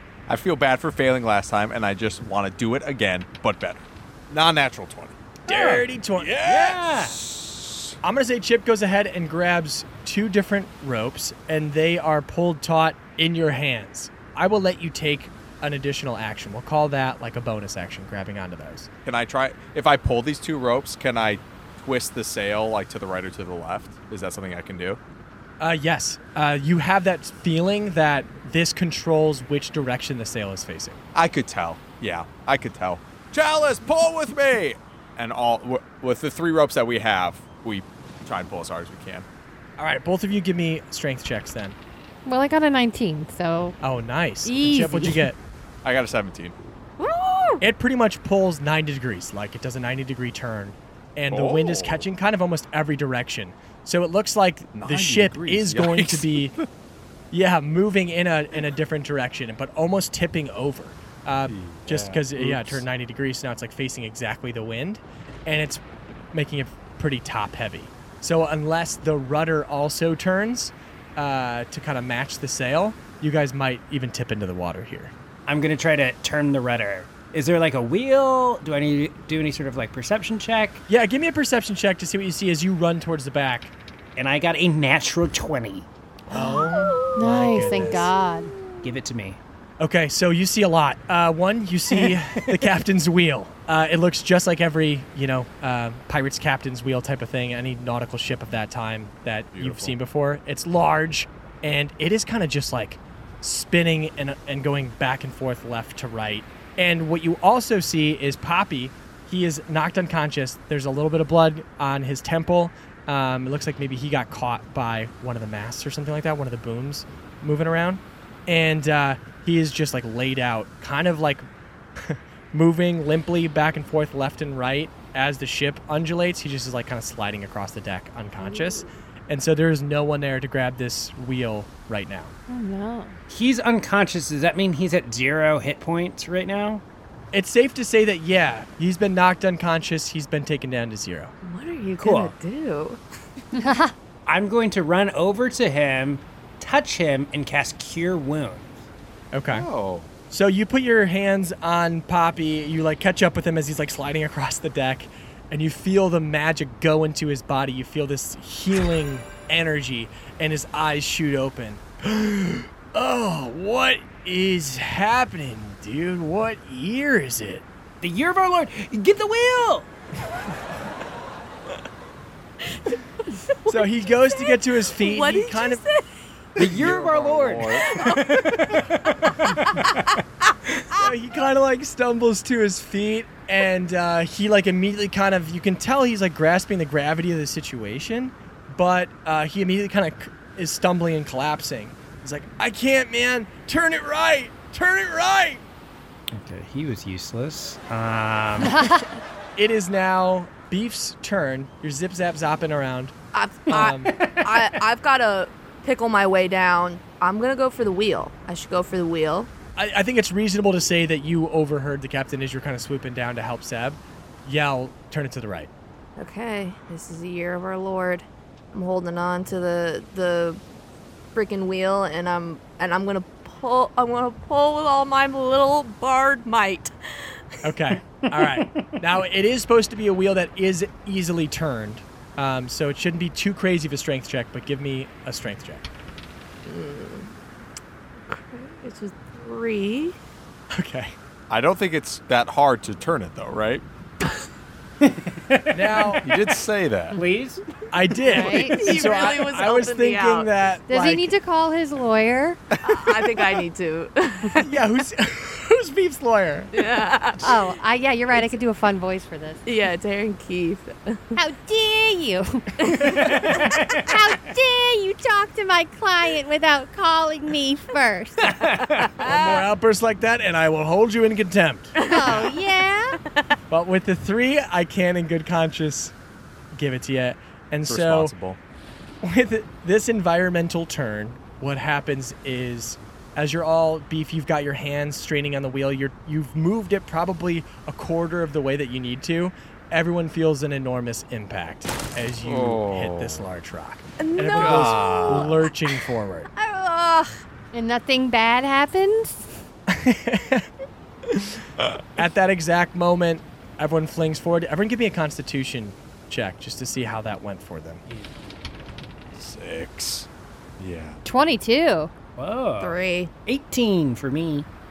I feel bad for failing last time, and I just want to do it again, but better. Non-natural twenty. Dirty 20. Yeah. I'm going to say Chip goes ahead and grabs two different ropes, and they are pulled taut in your hands. I will let you take an additional action. We'll call that like a bonus action, grabbing onto those. Can I try? If I pull these two ropes, can I twist the sail like to the right or to the left? Is that something I can do? Uh, yes. Uh, you have that feeling that this controls which direction the sail is facing. I could tell. Yeah, I could tell. Chalice, pull with me! And all w- with the three ropes that we have, we try and pull as hard as we can. All right, both of you give me strength checks then. Well, I got a 19, so Oh, nice. Easy. Chip, what'd you get? I got a seventeen. It pretty much pulls 90 degrees, like it does a 90 degree turn. And the wind is Oh. catching kind of almost every direction. So it looks like the 90 ship degrees, is going to yikes. be, yeah, moving in a in a different direction, but almost tipping over. Uh, just because, yeah, it turned 90 degrees, so now it's like facing exactly the wind. And it's making it pretty top heavy. So unless the rudder also turns uh, to kind of match the sail, you guys might even tip into the water here. I'm gonna try to turn the rudder. Is there like a wheel? Do I need to do any sort of like perception check? Yeah, give me a perception check to see what you see as you run towards the back. And I got a natural twenty. nice, thank God. Give it to me. Okay, so you see a lot. Uh, one, you see the captain's wheel. Uh, it looks just like every, you know, uh, pirate's captain's wheel type of thing, any nautical ship of that time that you've seen before. It's large, and it is kind of just like spinning and, and going back and forth left to right. And what you also see is Poppy. He is knocked unconscious. There's a little bit of blood on his temple. Um, it looks like maybe he got caught by one of the masts or something like that, one of the booms moving around. And uh, he is just like laid out, kind of like moving limply back and forth left and right as the ship undulates. He just is like kind of sliding across the deck unconscious. And so there is no one there to grab this wheel right now. Oh no. He's unconscious. Does that mean he's at zero hit points right now? It's safe to say that, yeah, he's been knocked unconscious. He's been taken down to zero. What are you Cool. gonna do? I'm going to run over to him, touch him, and cast Cure Wound. Okay. Oh. So you put your hands on Poppy, you like catch up with him as he's like sliding across the deck, and you feel the magic go into his body. You feel this healing energy, and his eyes shoot open. oh, what is happening, dude? What year is it? The year of our Lord, get the wheel! so he goes to get to his feet. What and he did kind you of say? The year of our Lord. So he kind of like stumbles to his feet and uh, he like immediately kind of you can tell he's like grasping the gravity of the situation but uh, he immediately kind of c- is stumbling and collapsing he's like i can't man turn it right turn it right Okay, he was useless. Um, it is now beef's turn you're zip zap zopping around I've, I, Um. I, I've got to pickle my way down. I'm gonna go for the wheel. I should go for the wheel. I, I think it's reasonable to say that you overheard the captain as you're kind of swooping down to help seb yell turn it to the right Okay, this is the year of our Lord. I'm holding on to the the freaking wheel, and I'm and I'm gonna pull. I'm gonna pull with all my little bard might. Okay. All right. now it is supposed to be a wheel that is easily turned, um, so it shouldn't be too crazy of a strength check. But give me a strength check. It's a three. Okay. I don't think it's that hard to turn it though, right? Now You did say that. please? I did. Right? And He so I, really was I was helping me thinking out. that. Does he like, need to call his lawyer? I think I need to. Yeah. Who's who's Beef's lawyer? Oh, I, yeah, you're right. I could do a fun voice for this. yeah, it's Aaron Keith. How dare you? How dare you talk to my client without calling me first? One more outburst like that, and I will hold you in contempt. Oh, yeah? but with the three, I can, in good conscience, give it to you. And It's so. responsible. with this environmental turn, what happens is as you're all beef, you've got your hands straining on the wheel. You're you've moved it probably a quarter of the way that you need to. Everyone feels an enormous impact as you hit this large rock, and everyone goes lurching forward. Ugh. And nothing bad happens? At that exact moment, everyone flings forward. Everyone, give me a Constitution check just to see how that went for them. Six. Yeah. 22. Whoa. Three. 18 for me.